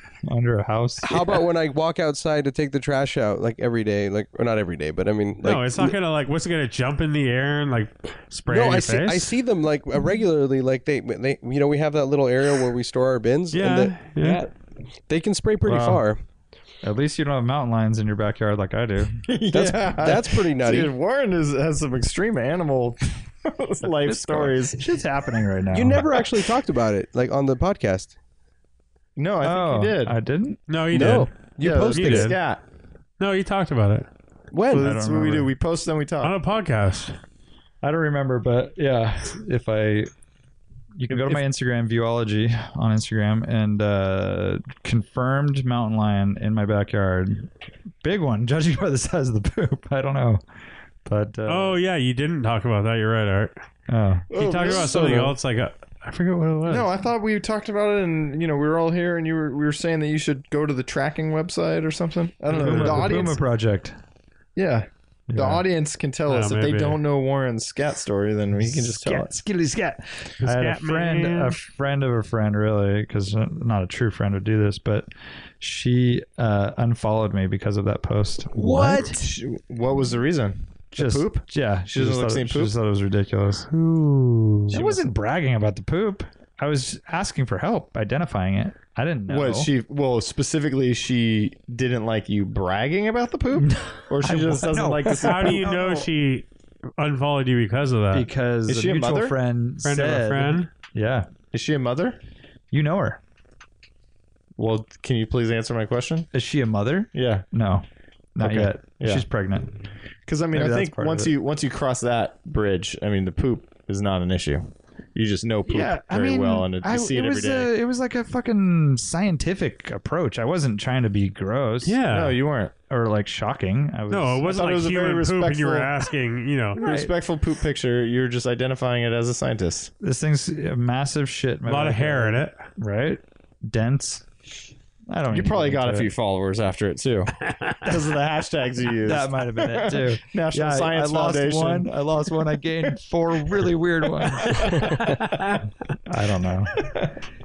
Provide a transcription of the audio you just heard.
under a house, how about when i walk outside to take the trash out like every day like or not every day but i mean like no, it's not gonna like. What's it gonna jump in the air and like spray? no, on your I see. Face? I see them like uh, regularly. Like they, they, you know, we have that little area where we store our bins. Yeah, and yeah. they can spray pretty Wow. far. at least you don't have mountain lions in your backyard like I do. That's that's pretty nutty. Dude, Warren is, has some extreme animal life stories. Shit's happening right now. you never actually talked about it, like on the podcast. No, I Oh, think he did. I didn't. No, you no, did. you yeah, posted you it. did. Yeah, No, you talked about it so when? that's what we do. We post them, we on talk. a podcast. I don't remember, but yeah, if I. You can go to my Instagram, Viewology, on Instagram, and uh, confirmed mountain lion in my backyard. Big one, judging by the size of the poop. I don't know. But, uh, Oh yeah, you didn't talk about that. You're right, Art. oh. You talked about something else. Like uh, a, I forget what it was. No, I thought we talked about it, and you know we were all here, and you were we were saying that you should go to the tracking website or something. I don't know. Puma- the the audience, Puma Project. yeah, the audience can tell Oh, us if maybe. they don't know Warren's scat story, then we can just tell us. skilly scat. I had a Scat friend, man. a friend of a friend, really, because not a true friend would do this, but she uh, unfollowed me because of that post. What? What was the reason? Just poop? Yeah, she, doesn't just like thought, seeing she poop? just thought it was ridiculous. She wasn't bragging about the poop. I was asking for help identifying it. I didn't know. What she? Well, specifically, she didn't like you bragging about the poop, or she just doesn't no. like to see How do you poop? know she unfollowed you because of that? because Is Uh, a she a mutual mother? friend friend said, of a friend. Yeah, Is she a mother? you know her. Well, can you please answer my question? Is she a mother? Yeah, No, not Okay. yet. Yeah. She's pregnant. because I mean, Maybe I that's think part of once it. you once you cross that bridge, I mean, the poop is not an issue. You just know poop very well, and it, you I- see it, every was day. A, it was like a fucking scientific approach. I wasn't trying to be gross, Yeah. No, you weren't. or like shocking. I was, No, it wasn't thought like it was a very human poop, and you were respectful- asking, you know, Respectful poop picture. You're just identifying it as a scientist. this thing's a massive shit. a lot of hair in it. right? Dense. I don't. You need to probably get got a into few it. followers after it too, because of the hashtags you used. That might have been it too. National I- Science I lost Foundation. one. I lost one. I gained four really weird ones. I don't know.